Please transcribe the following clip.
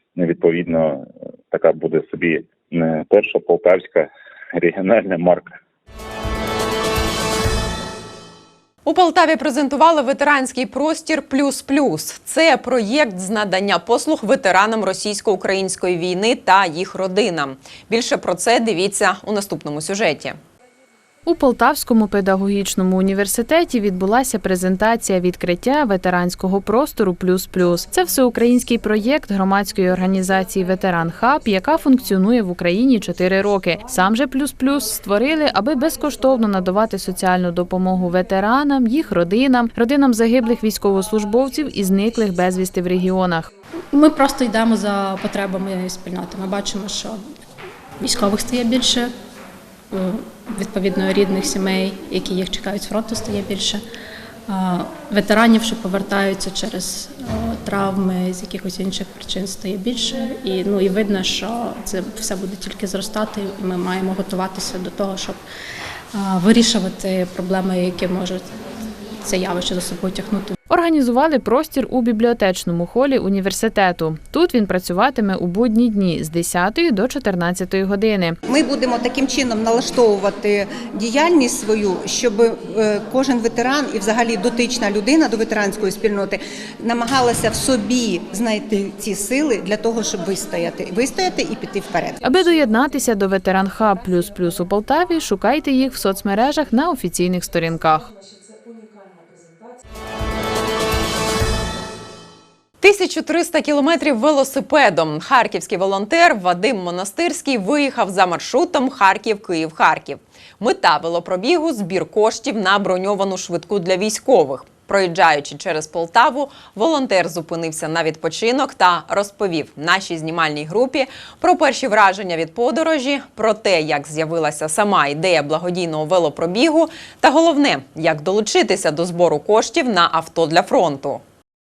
Відповідно, така буде собі е, перша полтавська регіональна марка. У Полтаві презентували ветеранський простір Плюс Плюс. Це проєкт з надання послуг ветеранам російсько-української війни та їх родинам. Більше про це дивіться у наступному сюжеті. У Полтавському педагогічному університеті відбулася презентація відкриття ветеранського простору Плюс Плюс. Це всеукраїнський проєкт громадської організації Ветеран Хаб, яка функціонує в Україні 4 роки. Сам же Плюс Плюс створили, аби безкоштовно надавати соціальну допомогу ветеранам, їх родинам, родинам загиблих військовослужбовців і зниклих безвісти в регіонах. Ми просто йдемо за потребами спільноти. Ми бачимо, що військових стає більше, відповідно рідних сімей, які їх чекають з фронту, стає більше. Ветеранів, що повертаються через е, травми з якихось інших причин, стає більше. І ну і видно, що це все буде тільки зростати, і ми маємо готуватися до того, щоб е, вирішувати проблеми, які можуть це явище за собою тягнути. Організували простір у бібліотечному холі університету. Тут він працюватиме у будні дні з 10 до 14 години. Ми будемо таким чином налаштовувати діяльність свою, щоб е, кожен ветеран і взагалі дотична людина до ветеранської спільноти намагалася в собі знайти ці сили для того, щоб вистояти, вистояти і піти вперед. Аби доєднатися до ветеран Хаб плюс плюс у Полтаві, шукайте їх в соцмережах на офіційних сторінках. 1300 кілометрів велосипедом. Харківський волонтер Вадим Монастирський виїхав за маршрутом Харків-Київ-Харків. Мета велопробігу збір коштів на броньовану швидку для військових. Проїжджаючи через Полтаву, волонтер зупинився на відпочинок та розповів нашій знімальній групі про перші враження від подорожі, про те, як з'явилася сама ідея благодійного велопробігу, та головне, як долучитися до збору коштів на авто для фронту.